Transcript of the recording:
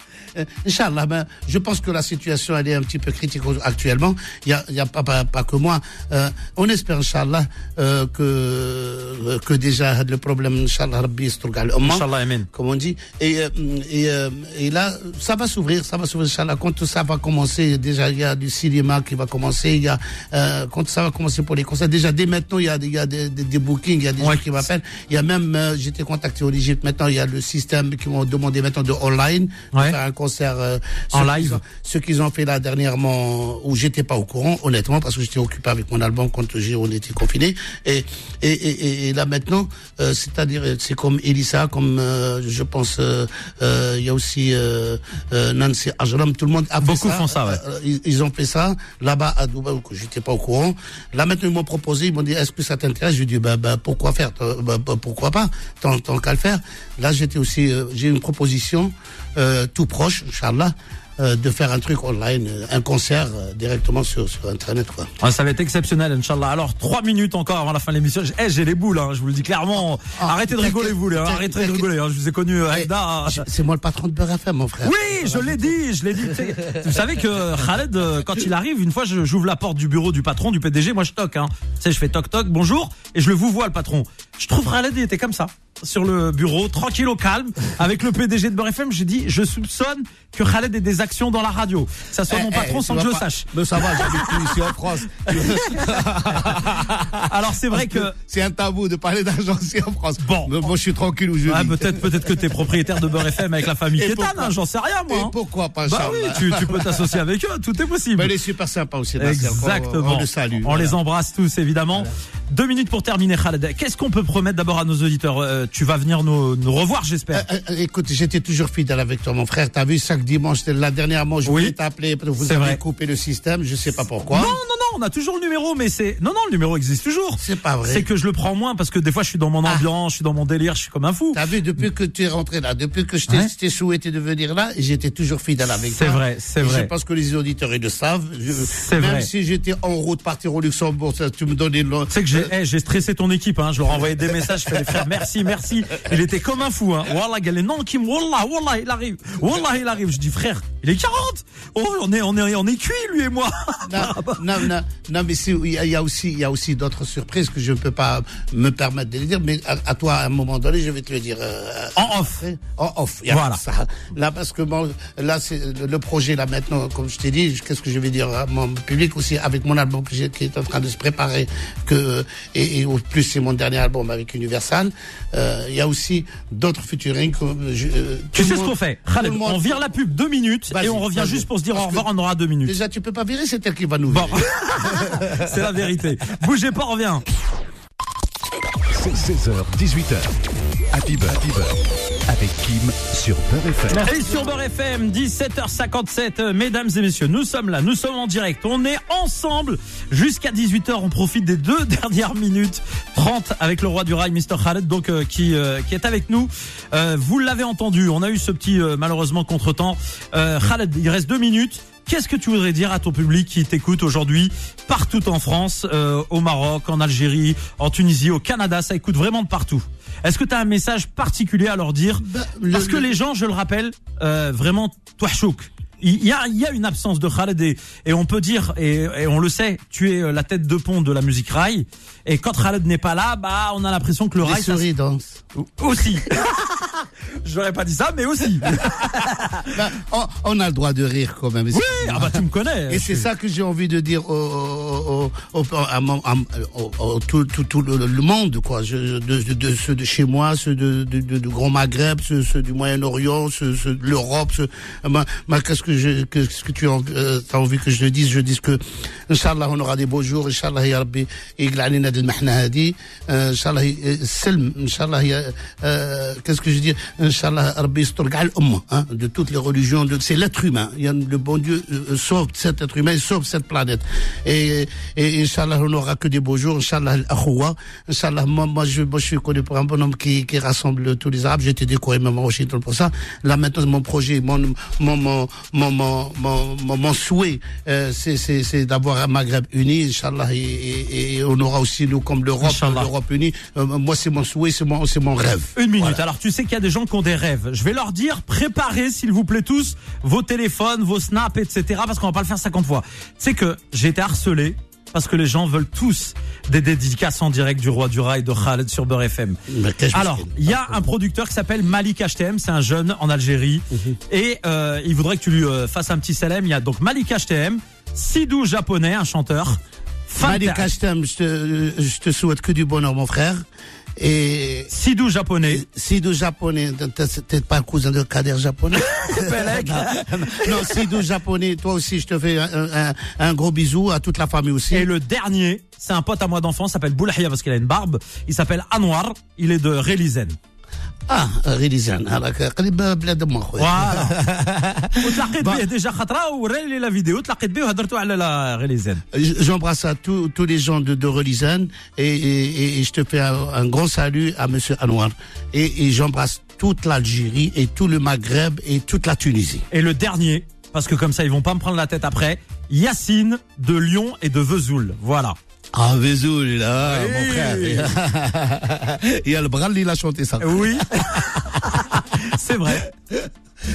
Euh, Inch'Allah, ben, je pense que la situation elle est un petit peu critique actuellement. Il y a, y a pas, pas, pas que moi. Euh, on espère, Inch'Allah, euh, que, euh, que déjà le problème, Inch'Allah, Rabbi comme on dit. Et, euh, et, euh, et là, ça va s'ouvrir, ça va s'ouvrir, Inch'Allah. Quand tout ça va commencer, déjà, il y a du cinéma qui va commencer, il y a, euh, quand ça va commencer pour les concerts, déjà, dès maintenant, il y a, il y a des, des, des bookings, il y a des Ouais. gens qui m'appellent. Il y a même, j'étais contacté au Égypte, maintenant, il y a le système qui m'ont demandé maintenant de online, de Ouais. faire un concert euh, En live. Ce qu'ils ont fait là dernièrement, où j'étais pas au courant, honnêtement, parce que j'étais occupé avec mon album quand j'ai on était confiné. Et et, et, et- là maintenant, euh, c'est-à-dire c'est comme Elisa, comme euh, je pense, euh, euh, il y a aussi Nancy Ajram, tout le monde a fait Beaucoup ça. font ça, ouais. Ils, ils ont fait ça là-bas à Dubaï, où j'étais pas au courant. Là maintenant ils m'ont proposé, ils m'ont dit est-ce que ça t'intéresse? Je lui ai dit bah, bah pourquoi faire, bah, bah, pourquoi pas, tant, tant qu'à le faire. Là j'étais aussi, euh, j'ai une proposition euh, tout proche, Inch'Allah, euh, de faire un truc online, euh, un concert euh, directement sur sur internet quoi. Ah, ça va être exceptionnel, Inch'Allah. Alors, trois minutes encore avant la fin de l'émission. Eh, j'ai les boules, hein, je vous le dis clairement. Ah, arrêtez de rigoler, vous, les, hein, arrêtez de rigoler. hein. Je vous ai connu, Aïda. Je- C'est moi le patron de Beurre FM, mon frère. Oui, je l'ai dit, je l'ai dit. Vous savez que Khaled, quand il arrive, une fois, je- j'ouvre la porte du bureau du patron, du PDG, moi je toque. Hein. Tu sais, je fais toc toc, bonjour, et je le vous vois le patron. Je trouve Khaled, il était comme ça, sur le bureau, tranquille au calme, avec le PDG de Beurre FM. J'ai dit, je soupçonne que Khaled ait des actions dans la radio. Ça soit mon Eh, patron eh, sans que je le sache. Mais ça va, j'habite plus ici en France. Alors c'est vrai que. c'est un tabou de parler d'argent ici en France. Bon. Mais moi je suis tranquille où je vis. peut-être, peut-être que t'es propriétaire de Beurre FM avec la famille Kétan, hein, j'en sais rien moi. Et hein. pourquoi pas, Bah Charles oui, tu, tu peux t'associer avec eux, tout est possible. Mais elle est super sympa aussi. Exactement. On le salue. On les embrasse tous, évidemment. Deux minutes pour terminer, Khaled. Qu'est-ce qu'on peut promettre d'abord à nos auditeurs Euh, Tu vas venir nous, nous revoir, j'espère. Euh, euh, écoute, j'étais toujours fidèle avec toi, mon frère. T'as vu, chaque dimanche, c'était la dernière fois, je Oui. voulais t'appeler. Vous avez vrai. coupé le système, je sais pas pourquoi. non, non, on a toujours le numéro, mais c'est... Non, non, le numéro existe toujours. C'est pas vrai. C'est que je le prends moins parce que des fois je suis dans mon Ah. ambiance, je suis dans mon délire, je suis comme un fou. T'as vu, depuis que tu es rentré là, depuis que je t'ai Ouais. souhaité de venir là, j'étais toujours fidèle avec C'est toi. vrai, c'est vrai. Je pense que les auditeurs, ils le savent. C'est même vrai. si j'étais en route partir au Luxembourg, ça, tu me donnais le... Sais que j'ai eh, j'ai stressé ton équipe, hein. je leur ai envoyé des messages, je les frères, merci, merci. Il était comme un fou, hein. Wallah, qui me, wallah, wallah, il arrive. Wallah, il arrive. Je dis, frère, il est 40. Oh, on est, on est, on est cuit, lui et moi. Non, non, non, non, mais il y, a- il y a aussi, il y a aussi d'autres surprises que je ne peux pas me permettre de les dire, mais à, à toi, à un moment donné, je vais te le dire. euh, En off. après, En off. il y a Voilà. ça. Là, parce que bon, là, c'est le- projet, là, maintenant, comme je t'ai dit, qu'est-ce que je vais dire à mon public aussi, avec mon album que qui est en train de se préparer, que, et, et au plus, c'est mon dernier album avec Universal. Euh, il y a aussi d'autres featuring. je- euh, Tu sais ce qu'on fait Khaled, monde- on vire la pub deux minutes et on revient juste pour se dire au revoir, que- on aura deux minutes. Déjà, tu peux pas virer, c'est elle qui va nous Bon, virer. c'est la vérité. Bougez pas, on revient. C'est 16h, 18h. Happy Bird, Happy Bird. Avec Kim sur Beurre FM. Et sur Beurre FM, 17h57, euh, mesdames et messieurs, nous sommes là, nous sommes en direct, on est ensemble jusqu'à 18h, on profite des deux dernières minutes 30 avec le roi du rail, Mr. Khaled, donc euh, qui euh, qui est avec nous. Euh, vous l'avez entendu, on a eu ce petit malheureusement contretemps. Khaled, il reste deux minutes. Qu'est-ce que tu voudrais dire à ton public qui t'écoute aujourd'hui partout en France, euh, au Maroc, en Algérie, en Tunisie, au Canada, ça écoute vraiment de partout. Est-ce que tu as un message particulier à leur dire? Bah, le- Parce que le- les gens, je le rappelle, euh, vraiment, touachouk. Il y a, il y a une absence de Khaled et, et on peut dire, et, et on le sait, tu es euh, la tête de pont de la musique rail. Et quand Khaled n'est pas là, bah, on a l'impression que le Les rail, ça, souris dansent. aussi. Je n'aurais pas dit ça, mais aussi. Ben, on, a le droit de rire quand même. Oui, ah bah, tu me connais. Et c'est ça que j'ai envie de dire au, tout, le, monde, quoi. De, ceux de chez moi, ceux de, du Grand Maghreb, ceux, du Moyen-Orient, ceux, de l'Europe. Qu'est-ce que, tu euh, as, envie que je dise? Je dis que, Inch'Allah, on aura des beaux jours. Inch'Allah, Ya Rabbi, euh, Inch'Allah, euh, Inch'Allah, qu'est-ce que je dis? Dieu, Inch'Allah, hein, de toutes les religions. C'est l'être humain. Le bon Dieu euh, sauve cet être humain, sauve cette planète. Et, et Inch'Allah, on n'aura que des beaux jours. Inch'Allah, l'Akhoua. Inch'Allah, moi, je, suis connu pour un bonhomme qui, qui rassemble tous les Arabes. J'étais décoré même à Washington pour ça. Là, maintenant, mon projet, mon, mon, mon, mon, mon, mon, souhait, euh, c'est, c'est, c'est d'avoir un Maghreb uni, Inch'Allah, et, et, on aura aussi, nous, comme l'Europe, l'Europe unie. Euh, moi, c'est mon souhait, c'est mon, c'est mon rêve. Une minute. Alors, tu sais qu'il y a des gens qui ont des rêves. Je vais leur dire préparez s'il vous plaît tous vos téléphones, vos snaps, etc. Parce qu'on va pas le faire 50 fois. Tu sais que j'ai été harcelé parce que les gens veulent tous des dédicaces en direct du roi du rail de Khaled sur Beurre FM. Alors, il y a un producteur qui s'appelle Malik HTM, c'est un jeune en Algérie, et euh, il voudrait que tu lui euh, fasses un petit salam. Il y a donc Malik HTM, Sidou japonais, un chanteur, Malik Hastem, je te, je te souhaite que du bonheur, mon frère. Et Sidou japonais. Sidou japonais, t'es pas cousin de Kader japonais Pelek. Non, Sidou japonais, toi aussi, je te fais un, un, un gros bisou à toute la famille aussi. Et le dernier, c'est un pote à moi d'enfance, s'appelle Boulahia parce qu'il a une barbe. Il s'appelle Anwar, il est de Rélizen. اه غليزان راك tous les gens de, de et, je te fais un, grand salut à monsieur Anouar. Et, et j'embrasse toute l'Algérie et tout le Maghreb et toute la Tunisie. Et le dernier parce que comme ça ils vont pas me prendre la tête après, Yacine de Lyon et de Vesoul. Voilà. Ah, Vesoul, là, Oui. mon frère. Il y a le Bral, il a chanté ça. Oui. c'est vrai.